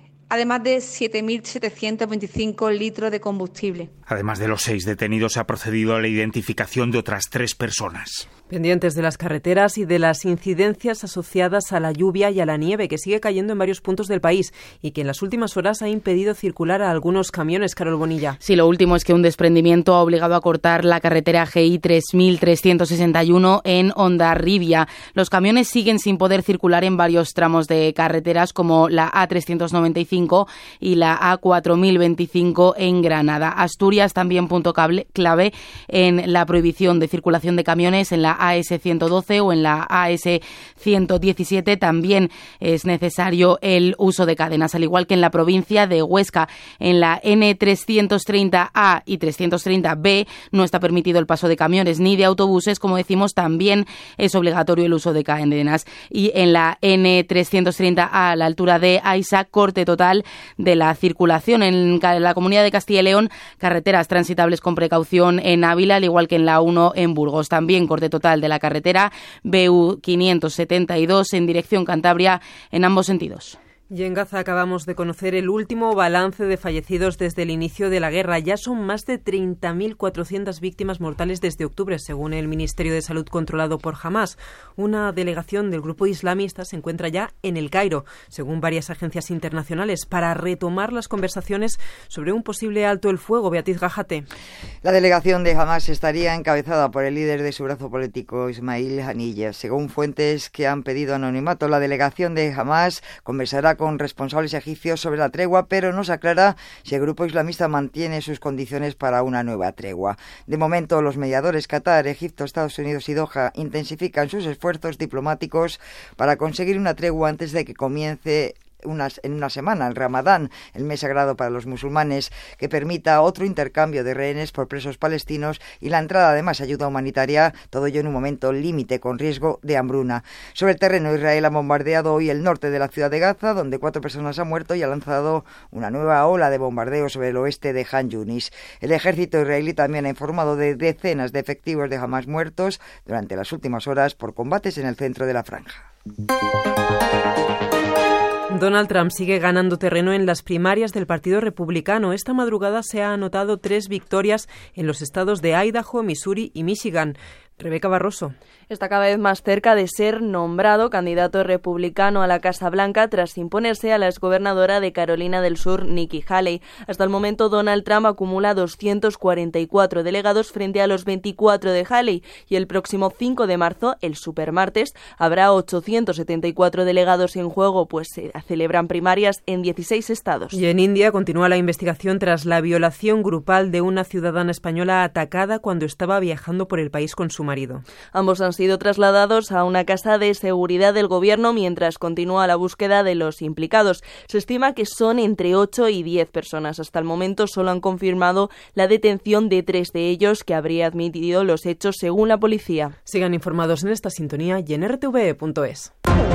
además de 7.725 litros de combustible. Además de los seis detenidos, se ha procedido a la identificación de otras tres personas. Pendientes de las carreteras y de las incidencias asociadas a la lluvia y a la nieve que sigue cayendo en varios puntos del país y que en las últimas horas ha impedido circular a algunos camiones, Carol Bonilla. Sí, lo último es que un desprendimiento ha obligado a cortar la carretera GI 3361 en Ondarribia. Los camiones siguen sin poder circular en varios tramos de carreteras como la A395 y la A4025 en Granada. Asturias también punto clave en la prohibición de circulación de camiones en la AS112 o en la AS117 también es necesario el uso de cadenas, al igual que en la provincia de Huesca. En la N330A y 330B no está permitido el paso de camiones ni de autobuses, como decimos, también es obligatorio el uso de cadenas. Y en la N330A, a la altura de Aisa, corte total de la circulación. En la comunidad de Castilla y León, carreteras transitables con precaución en Ávila, al igual que en la 1 en Burgos. También corte total de la carretera BU 572 en dirección Cantabria en ambos sentidos. Y en Gaza acabamos de conocer el último balance de fallecidos desde el inicio de la guerra. Ya son más de 30.400 víctimas mortales desde octubre, según el Ministerio de Salud controlado por Hamas. Una delegación del grupo islamista se encuentra ya en el Cairo, según varias agencias internacionales, para retomar las conversaciones sobre un posible alto el fuego. Beatriz Gajate. La delegación de Hamas estaría encabezada por el líder de su brazo político, Ismail Haniyeh. Según fuentes que han pedido anonimato, la delegación de Hamas conversará con responsables egipcios sobre la tregua, pero no se aclara si el grupo islamista mantiene sus condiciones para una nueva tregua. De momento, los mediadores Qatar, Egipto, Estados Unidos y Doha intensifican sus esfuerzos diplomáticos para conseguir una tregua antes de que comience en una semana, el Ramadán, el mes sagrado para los musulmanes, que permita otro intercambio de rehenes por presos palestinos y la entrada de más ayuda humanitaria, todo ello en un momento límite con riesgo de hambruna. Sobre el terreno, Israel ha bombardeado hoy el norte de la ciudad de Gaza, donde cuatro personas han muerto y ha lanzado una nueva ola de bombardeo sobre el oeste de Han Yunis. El ejército israelí también ha informado de decenas de efectivos de Hamas muertos durante las últimas horas por combates en el centro de la franja. Donald Trump sigue ganando terreno en las primarias del Partido Republicano. Esta madrugada se han anotado tres victorias en los estados de Idaho, Missouri y Michigan. Rebeca Barroso. Está cada vez más cerca de ser nombrado candidato republicano a la Casa Blanca tras imponerse a la exgobernadora de Carolina del Sur, Nikki Haley. Hasta el momento, Donald Trump acumula 244 delegados frente a los 24 de Haley y el próximo 5 de marzo, el supermartes, habrá 874 delegados en juego, pues se celebran primarias en 16 estados. Y en India continúa la investigación tras la violación grupal de una ciudadana española atacada cuando estaba viajando por el país con su marido. Ambos han sido trasladados a una casa de seguridad del gobierno mientras continúa la búsqueda de los implicados. Se estima que son entre 8 y 10 personas. Hasta el momento solo han confirmado la detención de tres de ellos que habría admitido los hechos según la policía. Sigan informados en esta sintonía y en rtv.es.